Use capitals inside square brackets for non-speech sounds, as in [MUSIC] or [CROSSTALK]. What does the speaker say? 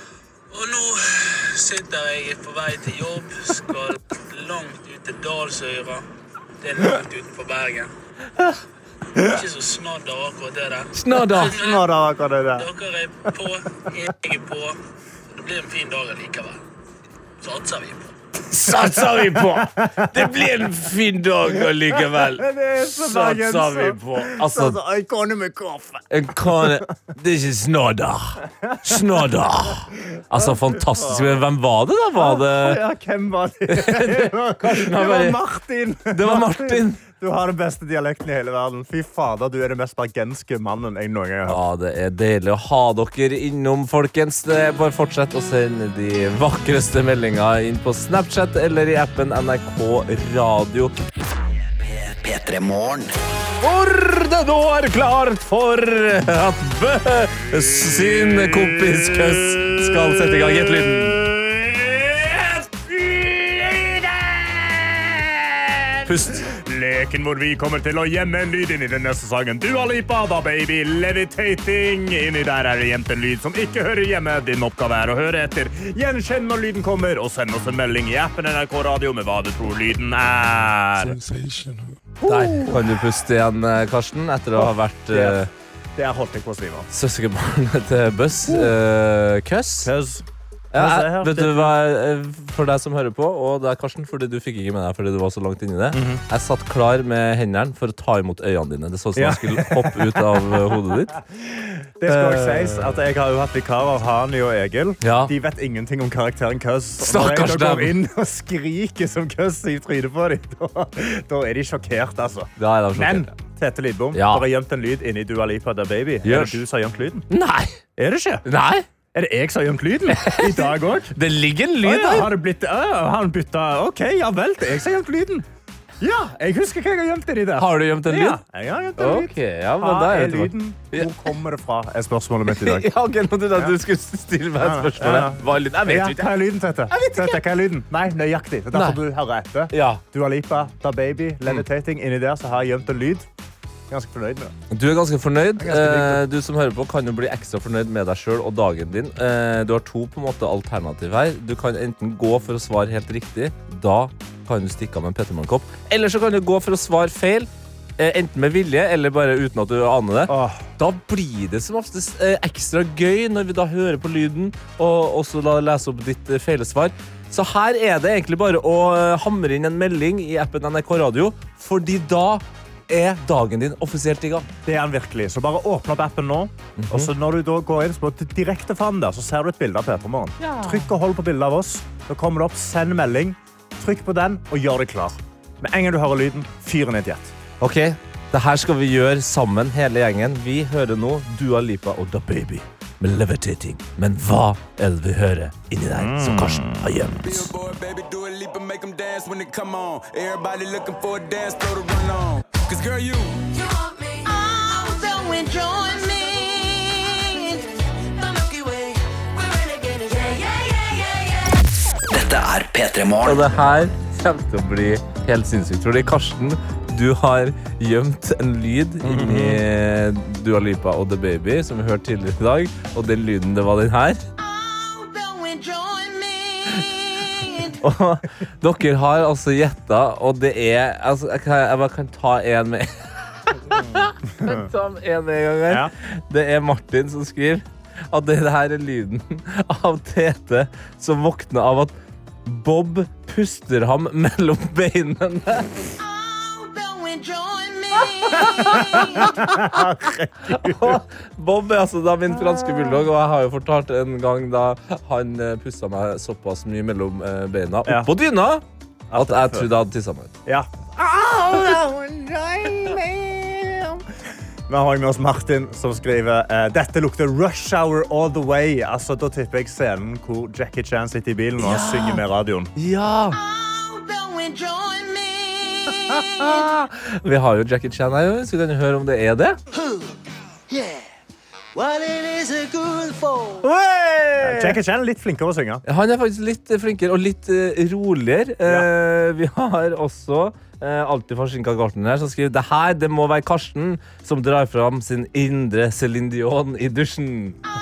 Og nå sitter jeg på vei til jobb, skal langt ut til Dalsøyra. Det er langt utenfor Bergen. Ikke så snadder akkurat det der. Snadder. Nå da, hva er det? Dere er på, jeg er på. Det blir en fin dag allikevel. Satser vi på. Satser vi på! Det blir en fin dag allikevel. [LAUGHS] Det er så Satser Sånn vi bergenser. på. Altså, Altså, en kanne med kaffe. en kan Det er ikke snadder. Snadder. Altså, fantastisk. Men hvem var det, da? Var det Ja, hvem var [LAUGHS] det? Det var, det var bare- Martin. Det var Martin. Du har den beste dialekten i hele verden. Fy fader, du er den mest bergenske mannen jeg noen gang har hørt. Ja, det er deilig å ha dere innom, folkens. Det er Bare fortsett å sende de vakreste meldingene inn på Snapchat eller i appen NRK Radio. P3 Morgen. For det nå er klart for at Bø sin kompis Køss skal sette i gang. Gjett lyden. Pust. Leken hvor vi kommer til å gjemme en lyd inn i den neste sangen. Du har lipa, da baby, levitating. Inni der er det gjemt en lyd som ikke hører hjemme. Din oppgave er å høre etter. Gjenkjenn når lyden kommer, og send oss en melding i appen NRK Radio med hva du tror lyden er. Der kan du puste igjen, eh, Karsten, etter å ha vært uh, Der holdt jeg på å svime. søskenbarnet til Bøss. eh, Køss. Køss er Ja, her. vet du hva, eh, for deg som hører på, og deg, Karsten, fordi du fikk ikke med deg fordi du var så langt inni det. Jeg satt klar med hendene for å ta imot øynene dine. Det så ut som Ja. jeg skulle hoppe ut av eh, hodet ditt. Det skal også sies at jeg har jo hatt vikarer Hani og Egil. Eh. Ja. De vet ingenting om karakteren Køss. Og Når Stakkars jeg da går dem. inn og skriker som Køss i trynet på dem, [LAUGHS] da, da er de sjokkert, altså. Da er de sjokkert. Men Tete Lidbom, Ja. der er gjemt en lyd inni Dua Lipa Da Baby. Er Yes. det du som har gjemt lyden? Nei! Er det ikke? Nei! Er det jeg som har gjemt lyden? I dag òg? [LAUGHS] Det ligger en lyd ja, der. har det blitt Å, Har han bytta OK, ja vel. Det er jeg som har gjemt lyden. Ja, jeg husker hva jeg har gjemt inni der. Har du gjemt en lyd? Ja, jeg har gjemt en lyd. Ok, ja, men da Hva er er jeg tilbake. lyden? Hvor kommer det fra? Er spørsmålet mitt i dag. [LAUGHS] Ja, ok, nå trodde jeg at du skulle stille meg et Ja, spørsmål. ja. Hva er lyden? Jeg vet jo Ja, ikke. hva er lyden, Tete? Tete, hva er lyden? Nei, nøyaktig. Det er derfor Nei. du hører etter. Ja. Mm. Dua Lipa, Da Baby, Levitating. Inni der så har jeg gjemt en lyd. Ganske fornøyd med det. Du er ganske fornøyd. Jeg er ganske Eh, Du som hører på, kan jo bli ekstra fornøyd med deg sjøl og dagen din. Eh, Du har to på en måte alternativ her. Du kan enten gå for å svare helt riktig. Da kan du stikke av med en Pettermann-kopp. Eller så kan du gå for å svare feil. eh, Enten med vilje eller bare uten at du aner det. Åh, Da blir det som oftest eh, ekstra gøy når vi da hører på lyden og også da leser opp ditt eh, feilsvar. Så her er det egentlig bare å eh, hamre inn en melding i appen NRK Radio, fordi da er dagen din offisielt i gang. det er han virkelig. Så bare åpne opp appen nå. Mhm. Og så når du da går inn så må du direkte fram der, så ser du et bilde av Peter Morgen. Trykk og hold på bildet av oss. Da kommer det opp send melding. Trykk på den og gjør deg klar. Med en gang du hører lyden, fyr ned et hjert. Ok, Det her skal vi gjøre sammen, hele gjengen. Vi hører nå Dua Lipa og Da Baby med Levitating. Men hva er det vi hører inni der som Karsten har gjemt? Billboard, baby, do a leap and make 'em dance when they come on. Everybody looking for a dance floor to run on. Cause girl, you. Oh, Dette er P3 Og Morgen. det her kommer til å bli helt sinnssykt. Fordi Karsten, du har gjemt en lyd inni Dua Lipa og The Baby, som vi hørte tidligere i dag. Og den lyden, det var den her. [LAUGHS] Oh, Og dere har altså gjetta, og det er altså, jeg, kan, jeg bare kan ta én med Jeg [LAUGHS] kan Ta med en med en gang her. Ja. Det er Martin som skriver at det her er lyden av Tete som våkner av at Bob puster ham mellom beinene. Oh, Og Bob er altså da min franske bulldog, og jeg har jo fortalt en gang da han eh, pussa meg såpass mye mellom eh, beina Ja. oppå dyna at jeg trodde jeg hadde tissa meg ut. Ja. Vi har også med oss Martin, som skriver eh, Dette lukter rush hour all the way. Altså, da tipper jeg scenen hvor Jackie Chan sitter i bilen og synger med radioen. Ja! Oh, Vi har jo Jackie Chan her, så vi kan jo høre om det er det. Jackie Chan er litt flinkere å synge. Han er faktisk litt eh, flinkere og litt eh, roligere. Eh, vi har også eh, alltid forsinka Garten her, som skriver det her det må være Karsten som drar fram sin indre Céline Dion i dusjen.